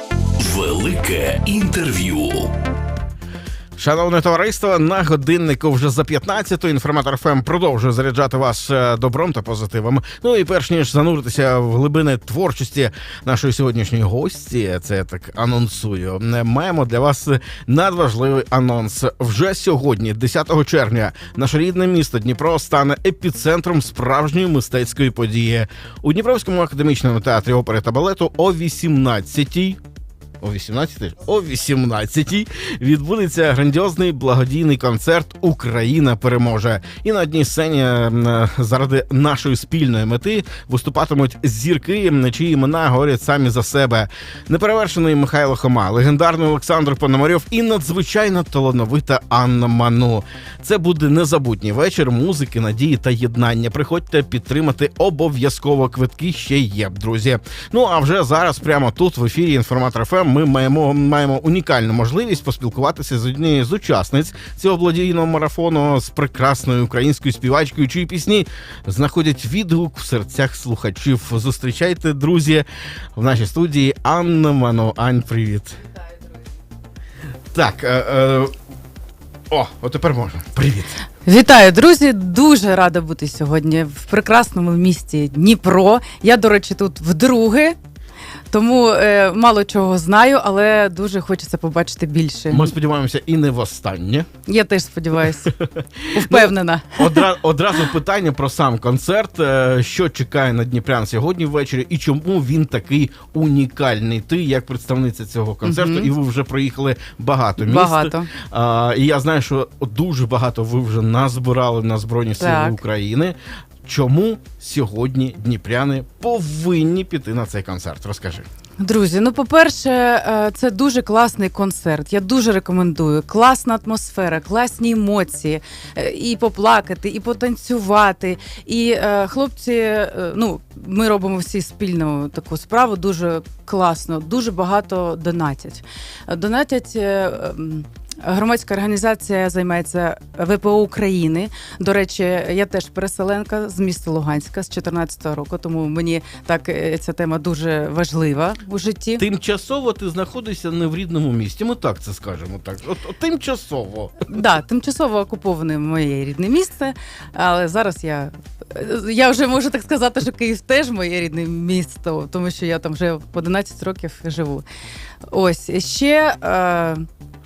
Велике інтерв'ю. Шановне товариство, на годиннику вже за 15 інформатор ФМ продовжує заряджати вас е, добром та позитивом. Ну і перш ніж зануритися в глибини творчості нашої сьогоднішньої гості, це я так анонсую. е, Маємо для вас надважливий анонс. Вже сьогодні, 10 червня, наше рідне місто Дніпро стане епіцентром справжньої мистецької події у Дніпровському академічному театрі опери та балету о 18-й о 18 о 18 відбудеться грандіозний благодійний концерт Україна переможе. І на одній сцені заради нашої спільної мети виступатимуть зірки, чиї імена говорять самі за себе. Неперевершений Михайло Хома, легендарний Олександр Пономарьов і надзвичайно талановита Анна Ману. Це буде незабутній вечір музики, надії та єднання. Приходьте підтримати обов'язково квитки ще є, друзі. Ну а вже зараз, прямо тут в ефірі інформатор ФМ, ми маємо маємо унікальну можливість поспілкуватися з однією з учасниць цього благодійного марафону з прекрасною українською співачкою, чиї пісні знаходять відгук в серцях слухачів. Зустрічайте, друзі, в нашій студії Анна Мано. Ань, привіт. Так. Е, е, о, от тепер можна. Привіт. Вітаю, друзі! Дуже рада бути сьогодні в прекрасному місті Дніпро. Я, до речі, тут вдруге. Тому е, мало чого знаю, але дуже хочеться побачити більше. Ми сподіваємося, і не востаннє. Я теж сподіваюся. Впевнена. Одра, одразу питання про сам концерт. Е, Що чекає на Дніпрян сьогодні ввечері, і чому він такий унікальний? Ти як представниця цього концерту, Мгм. і ви вже проїхали багато міст. Багато. А, і я знаю, що дуже багато ви вже назбирали на Збройні Сили України. Чому сьогодні дніпряни повинні піти на цей концерт? Розкажи. Друзі, ну по-перше, е, це дуже класний концерт. Я дуже рекомендую. Класна атмосфера, класні емоції. Е, І поплакати, і потанцювати. І е, хлопці, ну ми робимо всі спільну таку справу, дуже класно, дуже багато донатять. Донатять. Е, Громадська організація займається ВПО України. До речі, я теж переселенка з міста Луганська з 14-го року, тому мені так е, ця тема дуже важлива у житті. Тимчасово ти знаходишся не в рідному місті. Ми так це скажемо. Так, от, от тимчасово. Да, тимчасово окуповане моє рідне місце, але зараз я. Я вже можу так сказати, що Київ теж моє рідне місто, тому що я там вже 11 років живу. Ось ще е, е,